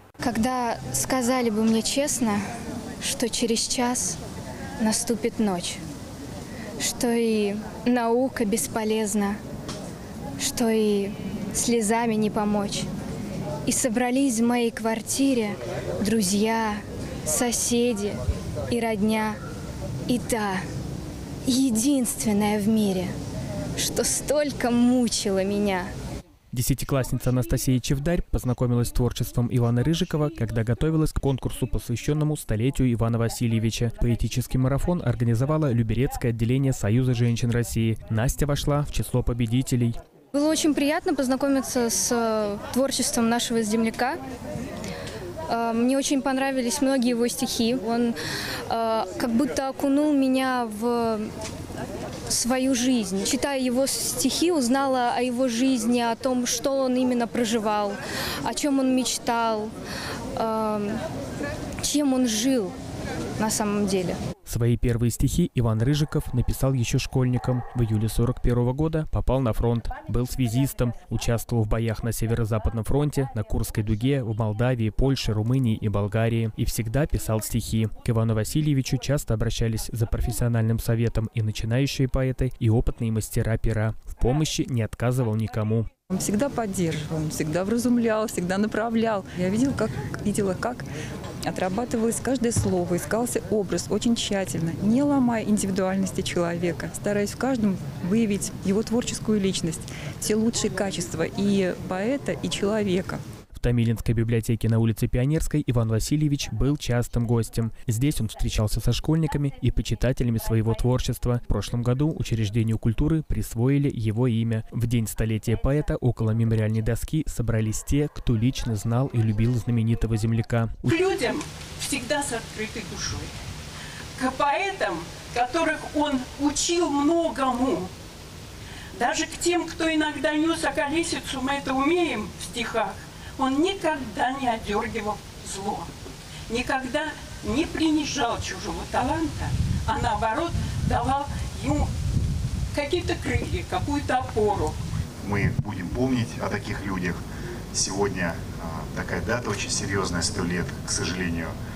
Когда сказали бы мне честно, что через час наступит ночь, что и наука бесполезна, что и слезами не помочь. И собрались в моей квартире друзья, соседи и родня. И та, единственная в мире, что столько мучила меня. Десятиклассница Анастасия Чевдарь познакомилась с творчеством Ивана Рыжикова, когда готовилась к конкурсу, посвященному столетию Ивана Васильевича. Поэтический марафон организовало Люберецкое отделение Союза женщин России. Настя вошла в число победителей. Было очень приятно познакомиться с э, творчеством нашего земляка. Э, мне очень понравились многие его стихи. Он э, как будто окунул меня в свою жизнь. Читая его стихи, узнала о его жизни, о том, что он именно проживал, о чем он мечтал, чем он жил на самом деле. Свои первые стихи Иван Рыжиков написал еще школьником. В июле 41 года попал на фронт, был связистом, участвовал в боях на Северо-Западном фронте, на Курской дуге, в Молдавии, Польше, Румынии и Болгарии. И всегда писал стихи. К Ивану Васильевичу часто обращались за профессиональным советом и начинающие поэты, и опытные мастера пера. В помощи не отказывал никому. Он всегда поддерживал, он всегда вразумлял, всегда направлял. Я видел, как, видела, как отрабатывалось каждое слово, искался образ очень тщательно, не ломая индивидуальности человека, стараясь в каждом выявить его творческую личность, все лучшие качества и поэта, и человека. Томилинской библиотеке на улице Пионерской Иван Васильевич был частым гостем. Здесь он встречался со школьниками и почитателями своего творчества. В прошлом году учреждению культуры присвоили его имя. В день столетия поэта около мемориальной доски собрались те, кто лично знал и любил знаменитого земляка. К людям всегда с открытой душой. К поэтам, которых он учил многому. Даже к тем, кто иногда нес околесицу, мы это умеем в стихах – он никогда не одергивал зло, никогда не принижал чужого таланта, а наоборот давал ему какие-то крылья, какую-то опору. Мы будем помнить о таких людях. Сегодня а, такая дата очень серьезная, сто лет, к сожалению.